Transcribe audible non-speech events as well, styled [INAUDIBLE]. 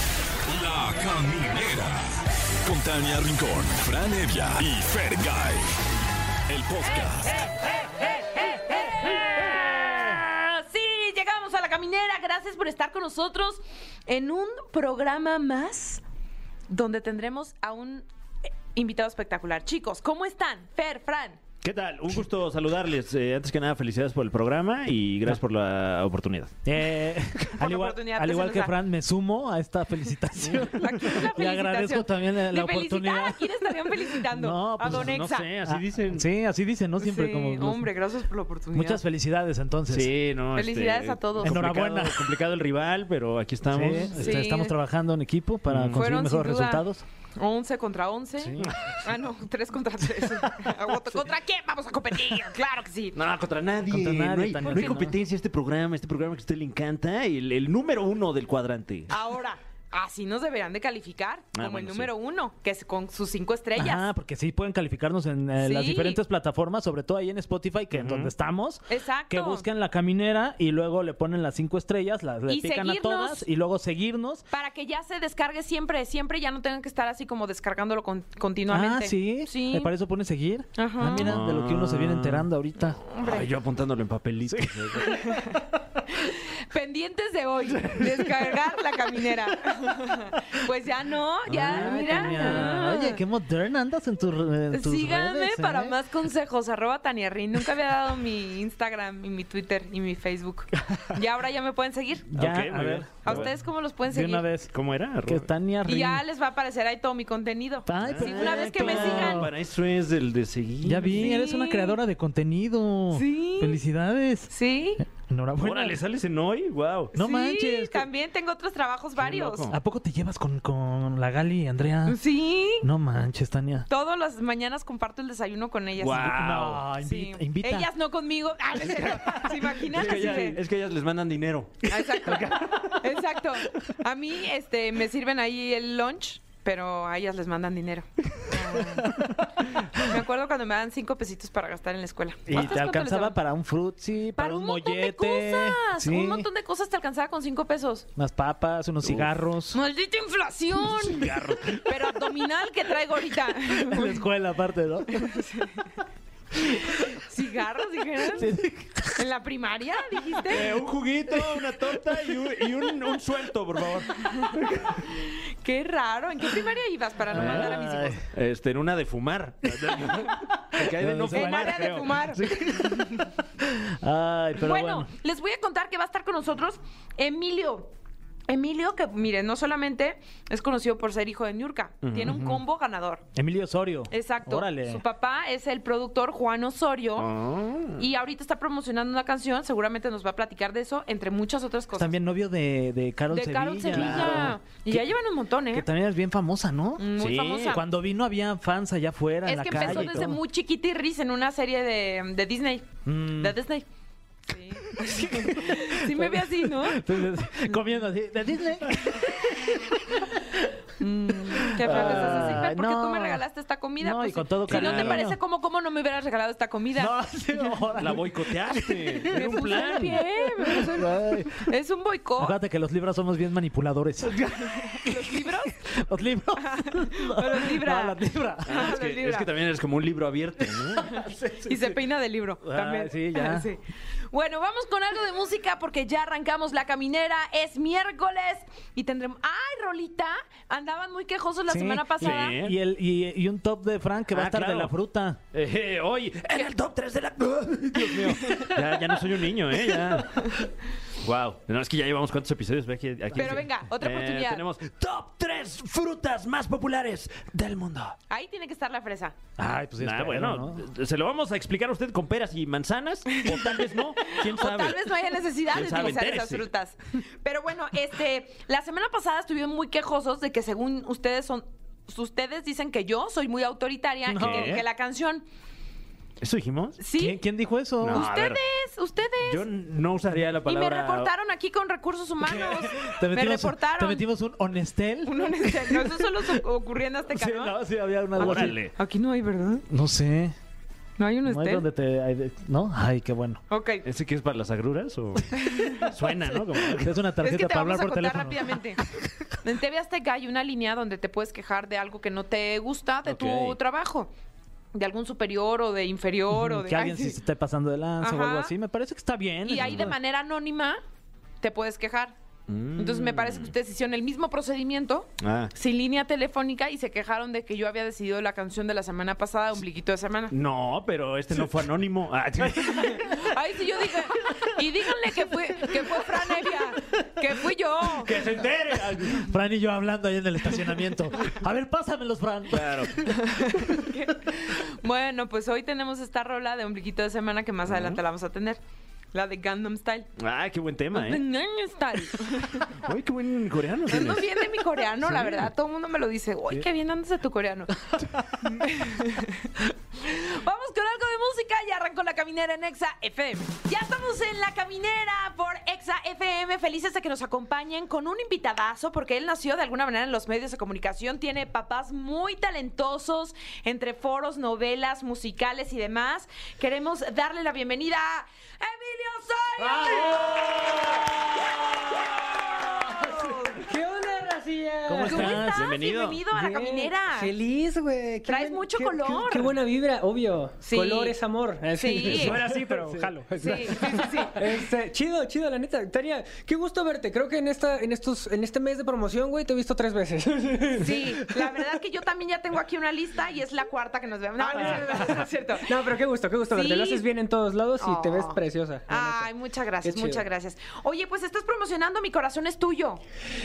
La caminera. Con Tania Rincón, Fran Evia y Fer El podcast. Ah, Sí, llegamos a la caminera. Gracias por estar con nosotros en un programa más donde tendremos a un eh, invitado espectacular. Chicos, ¿cómo están? Fer, Fran. ¿Qué tal? Un gusto saludarles. Eh, antes que nada, felicidades por el programa y gracias por la oportunidad. [LAUGHS] Eh, Por al la igual, oportunidad al que igual se que nos da. Fran, me sumo a [LAUGHS] esta felicitación. Aquí es la [LAUGHS] Le agradezco felicitación. también la, la De felicitar, ¿A oportunidad. quién estarían felicitando? [LAUGHS] No, a pues, Don Exa. No sé, así Ah, dicen. Sí, así dicen, ¿no? Siempre Sí, como. los- hombre, gracias por la oportunidad. Muchas felicidades, entonces. Sí, no. este, Felicidades a todos. Enhorabuena. Complicado, complicado el rival, pero aquí estamos. Mm. Sí, Eh, este, Sí. Estamos trabajando en equipo para Fueron, conseguir sin mejores duda. resultados. 11 contra 11. sí. Ah, no, 3 contra [LAUGHS] 3. [LAUGHS] ¿Contra quién vamos a competir? Claro que sí. No, contra nadie. Contra nadie, no, hay, tan no hay bien, ¿no? competencia este programa, este programa que a usted le encanta, el, el número uno del cuadrante. Ahora, así nos deberán de calificar como el bueno, sí. número uno, que es con sus cinco estrellas. Ah, porque sí pueden calificarnos en eh, las Sí. diferentes plataformas, sobre todo ahí en Spotify, que es donde estamos. Exacto. Que busquen la caminera y luego le ponen las cinco estrellas, las le Y pican seguirnos. a todas y luego seguirnos. Para que ya se descargue siempre, siempre ya no tengan que estar así como descargándolo con- continuamente. Ah, sí. Sí. Eh, Para eso pone seguir. Ajá. Ah, mira, de lo que uno se viene enterando ahorita. Hombre. Ay, yo apuntándolo en papelito. [LAUGHS] Pendientes de hoy, descargar la caminera. [LAUGHS] pues ya no, ya, Ay, mira. Ah, Tania, Ah. Oye, qué moderna andas en, tu, en tus Síganme redes, ¿eh? para más consejos, arroba Tania Rin. Nunca había dado mi Instagram y mi Twitter y mi Facebook. Y ahora ya me pueden seguir. Ya, Ok, muy a ver. bien. ¿A ustedes cómo los pueden De seguir? una vez. ¿Cómo era? Que Tania Y Rin. ya les va a aparecer ahí todo mi contenido. Ay, Sí, una vez que me perfecto. sigan. Para eso es el de seguir. Ya vi, Sí. eres una creadora de contenido. Sí. Felicidades. Sí. Enhorabuena. Órale, sales en hoy, wow. No Sí, manches. que- También tengo otros trabajos varios. loco. ¿A poco te llevas con, con la Gali, Andrea? Sí. No manches, Tania. Todas las mañanas comparto el desayuno con ellas. Guau. No, Sí. invita. invita. Ellas no conmigo. [LAUGHS] Ah, no es cierto. ¿Se imaginan? Es que, Así ellas, de- es que ellas les mandan dinero. Ah, Exacto. Exacto. A mí este, me sirven ahí el lunch, pero a ellas les mandan dinero. Ah. Me acuerdo cuando me dan cinco pesitos para gastar en la escuela. ¿A ustedes Y te cuánto les alcanzaba daban? para un frutzi, para, Para un, montón de mollete. cosas. Sí. Un montón de cosas te alcanzaba con cinco pesos. Unas papas, unos cigarros. ¡Maldita inflación! Pero abdominal que traigo ahorita. [LAUGHS] En la escuela, aparte, [LAUGHS] ¿no? ¿Cigarros dijeron? ¿En la primaria dijiste? Eh, un juguito, una torta y un, suelto, por favor. Qué raro. ¿En qué primaria ibas para no mandar a mis hijos? Este, en una de fumar. Porque hay de no En En fumar, área de creo. fumar. Ay, pero bueno, bueno. les voy a contar que va a estar con nosotros Emilio. Emilio, que miren, no solamente es conocido por ser hijo de Niurka, tiene un combo ganador. Emilio Osorio. Exacto. Órale. Su papá es el productor Juan Osorio Ah. Mm. y ahorita está promocionando una canción, seguramente nos va a platicar de eso, entre muchas otras cosas. También novio de, de Carol de Sevilla. Carol Sevilla. Claro. Y ya llevan un montón, ¿eh? Que también es bien famosa, ¿no? Muy Sí, famosa. Cuando vino había fans allá afuera. en Es la que empezó calle y desde todo. muy chiquitirris en una serie de, de Disney. Mm. De Disney. Sí. [LAUGHS] sí me ve así, ¿no? Entonces, [LAUGHS] comiendo así. De Disney. Mm, qué feo que seas así, Fer, Ay, ¿Por qué tú me no. regalaste esta comida? Pues No, y con todo Si no te cariño. parece como, ¿cómo no me hubieras regalado esta comida? [LAUGHS] [LAUGHS] No, sí, órale. Ah. La boicoteaste. me Era un puso el plan. pie, me puso el- [LAUGHS] Ay. Es un boicot. Acuérdate que los libros somos bien manipuladores. [LAUGHS] ¿Los libros? [LAUGHS] Los libros. ¿O los libra? [LAUGHS] No, los libra. Ah, es, Los que, libra. es que también eres como un libro abierto, ¿no? [LAUGHS] y se peina de libro Ah, también. sí, ya. [LAUGHS] Sí. Bueno, vamos con algo de música porque ya arrancamos la caminera. Es miércoles y tendremos. ¡Ay, Rolita! Andaban muy quejosos la Sí. semana pasada. Sí. Y, el, y, y un top de Frank que va Ah, a estar claro. de la fruta. Eh, eh, hoy, en el top 3 de la. Dios mío. Ya, ya no soy un niño, ¿eh? Ya. Wow. No, es que ya llevamos cuántos episodios. ve que aquí- Pero venga, otra Eh, oportunidad. tenemos top 3 frutas más populares del mundo. Ahí tiene que estar la fresa. Ay, pues Ah, espero, bueno, se lo vamos a explicar a usted con peras y manzanas, o tal vez no, [LAUGHS] quién O sabe. tal vez no haya necesidad de ¿Quién sabe? utilizar esas Entérese. frutas. Pero bueno, este, la semana pasada estuvieron muy quejosos de que según ustedes son, ustedes dicen que yo soy muy autoritaria y No. que dije la canción. ¿Eso dijimos? Sí, ¿Quién, quién dijo eso? No. a ver. ustedes, ustedes. Yo no usaría la y me palabra. reportaron aquí con recursos [LAUGHS] humanos. Te me metimos, reportaron. te metimos un [LAUGHS] honestel. Un honesto- no, eso solo su- ocurrió en este Azteca, [LAUGHS] Sí, ¿no? no, sí, había una Órale. Aquí no hay, ¿verdad? No sé. No hay un No es Estel. donde te. hay de- ¿No? Ay, qué bueno. [LAUGHS] Ok. ¿Ese que es para las [LAUGHS] agruras o...? Suena, ¿no? Como... Es una tarjeta Es que te para vamos hablar a por contar teléfono. rápidamente. [LAUGHS] En TV Azteca hay una línea donde te puedes quejar de algo que no te gusta de tu Ok. trabajo. De algún superior o de inferior o de... Que alguien Ay, se sí. esté pasando de lanza o Ajá. algo así. Me parece que está bien. Y ahí de manera anónima te puedes quejar. Entonces me parece que ustedes hicieron el mismo procedimiento mm. Ah. sin línea telefónica y se quejaron de que yo había decidido la canción de la semana pasada, ombliguito de semana. No, pero este no fue anónimo. [LAUGHS] Ah, sí. Ahí sí yo dije, y díganle que fue, que fue Fran Evia, que fui yo. ¡Que se entere! Ay, Fran y yo hablando ahí en [LAUGHS] el estacionamiento. A ver, pásamelos, Fran. Claro. Bueno, pues hoy tenemos esta rola de ombliguito de semana que más adelante la vamos a tener. La de Gundam Style. Ah, qué buen tema, ¿eh? Gangnam Style. Uy, qué buen coreano Ando tienes. bien de mi coreano, la Sí. verdad. Todo el mundo me lo dice. Uy, qué bien andas de tu coreano. Vamos con algo de música y arrancó la caminera en Exa FM. Ya estamos en la caminera por Exa FM. Felices de que nos acompañen con un invitadazo porque él nació de alguna manera en los medios de comunicación. Tiene papás muy talentosos entre foros, novelas, musicales y demás. Queremos darle la bienvenida a Ah. [LAUGHS] Emilio Soria. ¿Qué onda, Racilla? ¿Cómo ¿Cómo estás? estás? Bienvenido. Bienvenido a la Bien, caminera. Feliz, güey. Qué Traes mucho qué- color. Qué, qué buena vibra, obvio. Sí. Color es amor. [LAUGHS] Sí. Suena así, pero jalo. Sí, sí, sí, sí. Este, chido, chido, la neta. Tania, qué gusto verte. Creo que en esta, en estos, en este mes de promoción, güey, te he visto tres veces. [LAUGHS] Sí, la verdad que yo también ya tengo aquí una lista y es la cuarta que nos vemos. Ah, No, no, es cierto, no, es cierto. No, pero qué gusto, qué gusto Sí. verte. Lo haces bien en todos lados y te ves Oh. preciosa. la neta. Ay, muchas gracias, Qué chido. muchas gracias. Oye, pues estás promocionando Mi Corazón es Tuyo.